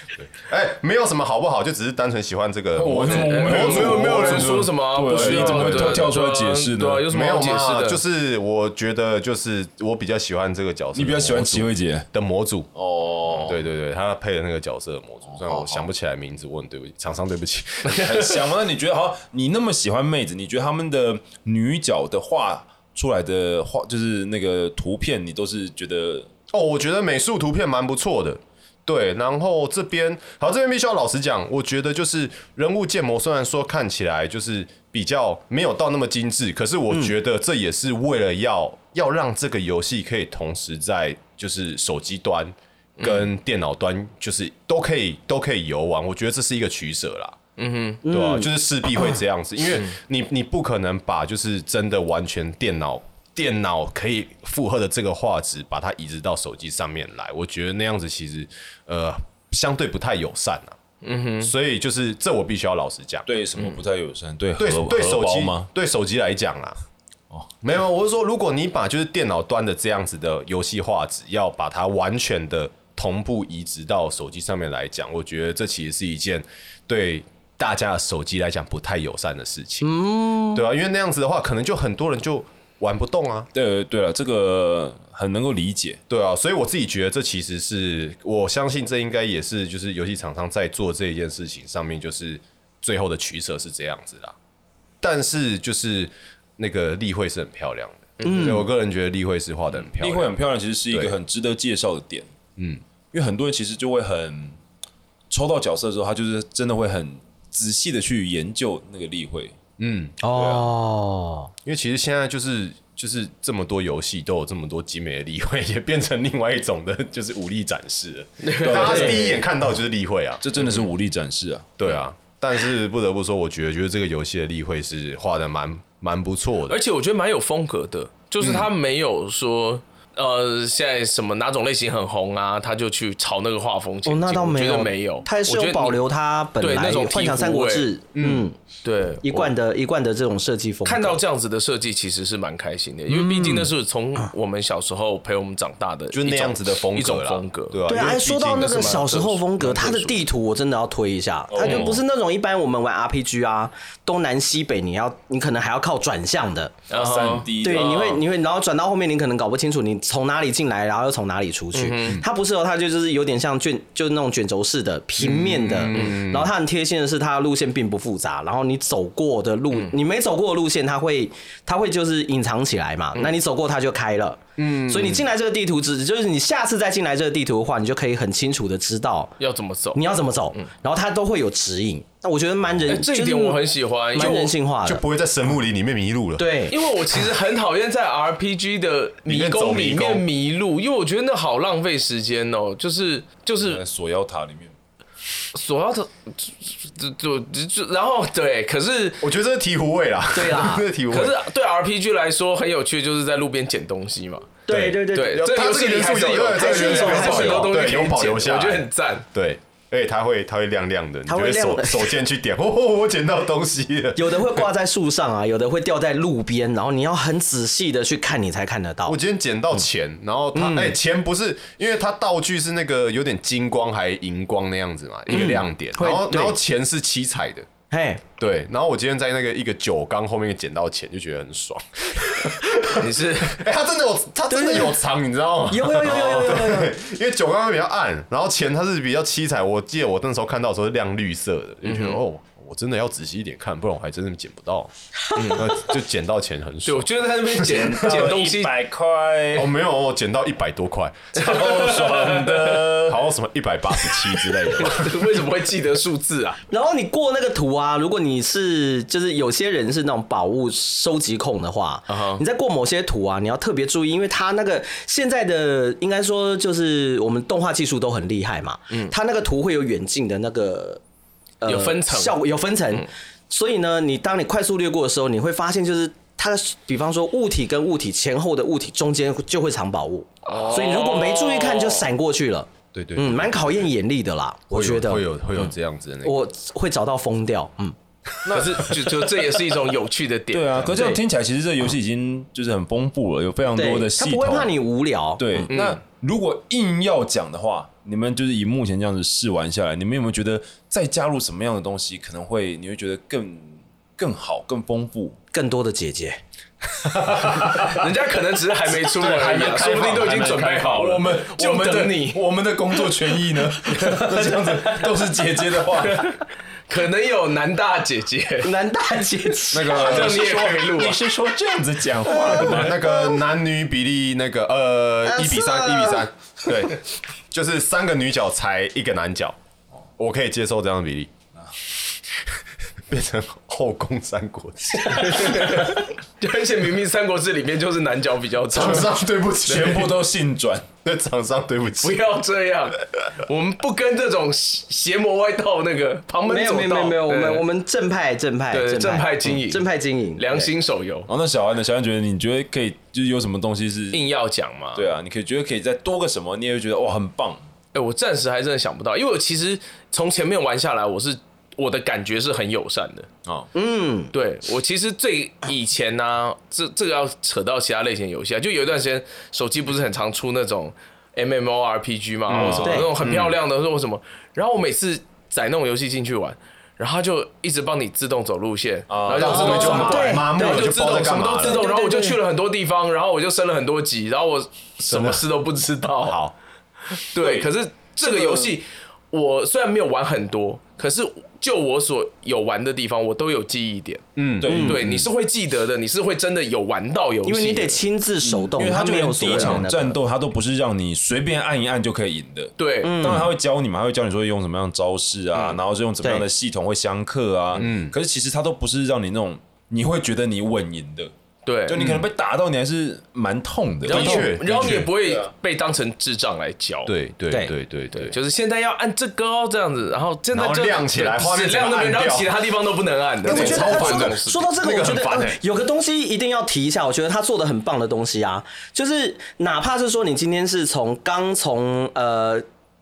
哎、没有什么好不好，就只是单纯喜欢这个模组。没有没有人说什么啊不需对，要你怎么会对对跳出来解释呢对啊？有什么没好有解释嘛，的？就是我觉得就是我比较喜欢这个角色的模组，你比较喜欢齐 慧姐的模组哦，对对对，他配的那个角色的模组，虽然我想不起来名字，问对不起，厂商对 不起。想吗？你觉得好？你那么喜欢妹子，你觉得他们的女角的画出来的画，就是那个图片，你都是觉得哦，我觉得美术图片蛮不错的。对，然后这边，好，这边必须要老实讲，我觉得就是人物建模，虽然说看起来就是比较没有到那么精致，可是我觉得这也是为了要、要让这个游戏可以同时在就是手机端跟电脑端，就是都可以都可以游玩，我觉得这是一个取舍啦。对啊，就是势必会这样 子，因为你你不可能把就是真的完全电脑电脑可以负荷的这个画质，把它移植到手机上面来。我觉得那样子其实呃相对不太友善啊。嗯哼，所以就是这我必须要老实讲，对什么嗯不太友善？对对荷对荷手包机吗？对手机来讲啦。哦，没有，我是说，如果你把就是电脑端的这样子的游戏画质，要把它完全的同步移植到手机上面来讲，我觉得这其实是一件对大家的手机来讲不太友善的事情。嗯，对啊，因为那样子的话，可能就很多人就玩不动啊。呃对对了，这个很能够理解。对啊，所以我自己觉得这其实是我相信这应该也是就是游戏厂商在做这一件事情上面，就是最后的取舍是这样子啦。但是就是那个例会是很漂亮的，嗯，我个人觉得例会是画的很漂例亮，会很漂亮，其实是一个对很值得介绍的点。嗯，因为很多人其实就会很抽到角色之后，他就是真的会很仔细的去研究那个例会。哦，嗯因为其实现在就是就是这么多游戏都有这么多精美的例会，也变成另外一种的就是武力展示 了。啊大家第一眼看到就是例会啊，这真的是武力展示啊！对啊。但是不得不说，我觉得觉得这个游戏的例会是画的蛮蛮不错的而。且我觉得蛮有风格的，就是他没有说、呃，现在什么哪种类型很红啊，他就去朝那个画风前进。哦，那倒没我觉有，得没有，他还是我有觉得保你留他本对来那种《幻想三国志》嗯对一贯的一贯的这种设计风格。看到这样子的设计，其实是蛮开心的，因为毕嗯竟那是从我们小时候陪我们长大的一种，就是那样子的风格啦一种风格。对啊，对因啊，为哎毕说到竟那是个蛮小时候特殊风格，蛮特它的殊地图我真的要推一下，它就哦不是那种一般我们玩 RPG 啊，东南西北你要你可能还要靠转向的，然后哦三 D 对，你会哦你会，然后转到后面你可能搞不清楚你从哪里进来，然后又从哪里出去。嗯它不是哦，它就是有点像卷，就是那种卷轴式的平面的。嗯然后它很贴心的是，它的路线并不复杂，然后你走过嗯嗯的路，你没走过的路线，它会它会就是隐藏起来嘛。那你走过它就开了。嗯，所以你进来这个地图只就是你下次再进来这个地图的话，你就可以很清楚的知道要怎么走你？要怎么走，然后它都会有指引。那我觉得蛮人，嗯哎这一就是点我很喜欢，因为蛮人我性化就的，不会在神木林里面迷路了。，对，因为我其实很讨厌在 RPG 的迷宫里面里面走迷宫迷路，因为我觉得那好浪费时间哦。就是就是锁妖塔里面，索要的，就就就就然后对，可是我觉得这是醍醐味啦。对啊啦 这是醍醐味。可是对 RPG 来说很有趣，就是在路边捡东西嘛。对对对对，这它个游这戏个里元素还是有有，对还是这个元素有有很多东西对可以有保捡，留我下来觉得很 赞。对，而且它会它会亮亮的，你它就会会亮手的手贱去点，哦， 我捡到东西了。有的会挂在树上啊，有的会掉在路边，然后你要很仔细的去看，你才看得到我。今天捡到钱，然后嗯它哎钱不是，因为它道具是那个有点金光还荧光那样子嘛，一个亮点，嗯会然后对然后钱是七彩的。嘿，对，然后我今天在那个一个酒缸后面捡到钱，就觉得很 爽。你是 哎、它真的有，它真的有藏，你知道吗？有有有有有有有，对， 因为酒缸会比较暗，然后钱它是比较七彩。我记得我那时候看到的时候是亮绿色的，就觉得、哦，我真的要仔细一点看，不然我还真的捡不到。嗯，那就捡到钱很对，爽我。觉得在那边捡捡东西，百块哦，没有，我捡到一百多块，超爽的，好像什么一百八十七 之类的吧。为什么会记得数字啊？然后你过那个图啊，如果你是就是有些人是那种宝物收集控的话你在过某些图啊，你要特别注意，因为它那个现在的应该说就是我们动画技术都很厉害嘛，嗯，它那个图会有远近的那个呃有分层效果有分层，所以呢，你当你快速掠过的时候，你会发现就是。它的比方说物体跟物体前后的物体中间就会藏宝物，所以如果没注意看就闪过去了，对对嗯，蛮考验眼力的啦，我会有觉得会有会有这样子的那个。我会找到疯掉，嗯。可是就就这也是一种有趣的点。对啊，可是这样对听起来，其实这个游戏已经就是很丰富了，有非常对，多的他系不统。会怕你无聊。，对，那如果硬要讲的话，你们就是以目前这样子试玩下来，你们有没有觉得再加入什么样的东西，可能会你会觉得更更好、更丰富？更多的姐 姐，人家可能只是还没出门而已啊，说不定都已经准备好了。我们就我们的等你，我们的工作权益呢？那这样子都是姐姐的话，可能有南大姐姐， 南大姐 姐，那这个样你也可以录啊你是说这样子讲话的吗？ 那个男女比例那个呃一比三啊一比三，对，就是三个女角才一个男角，我可以接受这样的比例。 变成后宫三国志，而且明明《三国志》里面就是男角比较长厂。商对不起，全部都性转， 对厂商对不不起。要这 样，我们不跟这种邪魔歪道那个旁门没有左道。没有没有没有，我对们我们正派正派对正派派经营嗯正派经营良。心手游然后那小安呢？小安觉得你觉得可以，就是有什么东西是硬要讲嘛？对啊，你可以觉得可以再多个什么，你也会觉得哇很棒。哎、我暂时还真的想不到，因为我其实从前面玩下来，我是我的感觉是很友善的。哦，嗯对我其实最以前呢、这这个要扯到其他类型游戏啊，就有一段时间手机不是很常出那种 MMORPG 嘛，嗯或者什么对那种很漂亮的或者什么，然后我每次载那种游戏进去玩。然后它就一直帮你自动走路线，然后就自后动面就转哦麻对麻木然后了，就哦就自包在动什干么嘛都自了？动，对然后我就对对去了很多地方，然后我就升了很多级，然后我什么事都不知 道。好，对，可是这个游戏我虽然没有玩很多，可是就我所有玩的地方，我都有记忆点。嗯，对对，你是会记得的，你是会真的有玩到游戏因的，为你得亲自手动，嗯因为他它就没有连第所谓一的场那战个。斗，它都不是让你随便按一按就可以赢的。对，当然他会教你嘛，他会教你说用什么样的招式啊，嗯然后是用怎么样的系统会相克啊。嗯，可是其实他都不是让你那种你会觉得你稳赢的，对，就你可能被打到你还是蛮痛的。然后的确然后你也的确不会被当成智障来教。。对啊对对对对对，就是现在要按这个哦，这样子，然后现在然后就亮起来对画面只亮那边，整然个暗后掉其他地方都不能按的。哎我对觉得超他烦说的到说到这个，那个我觉很得烦呃欸有个东西一定要提一下，我觉得他做的很棒的东西啊，就是哪怕是说你今天是从刚从呃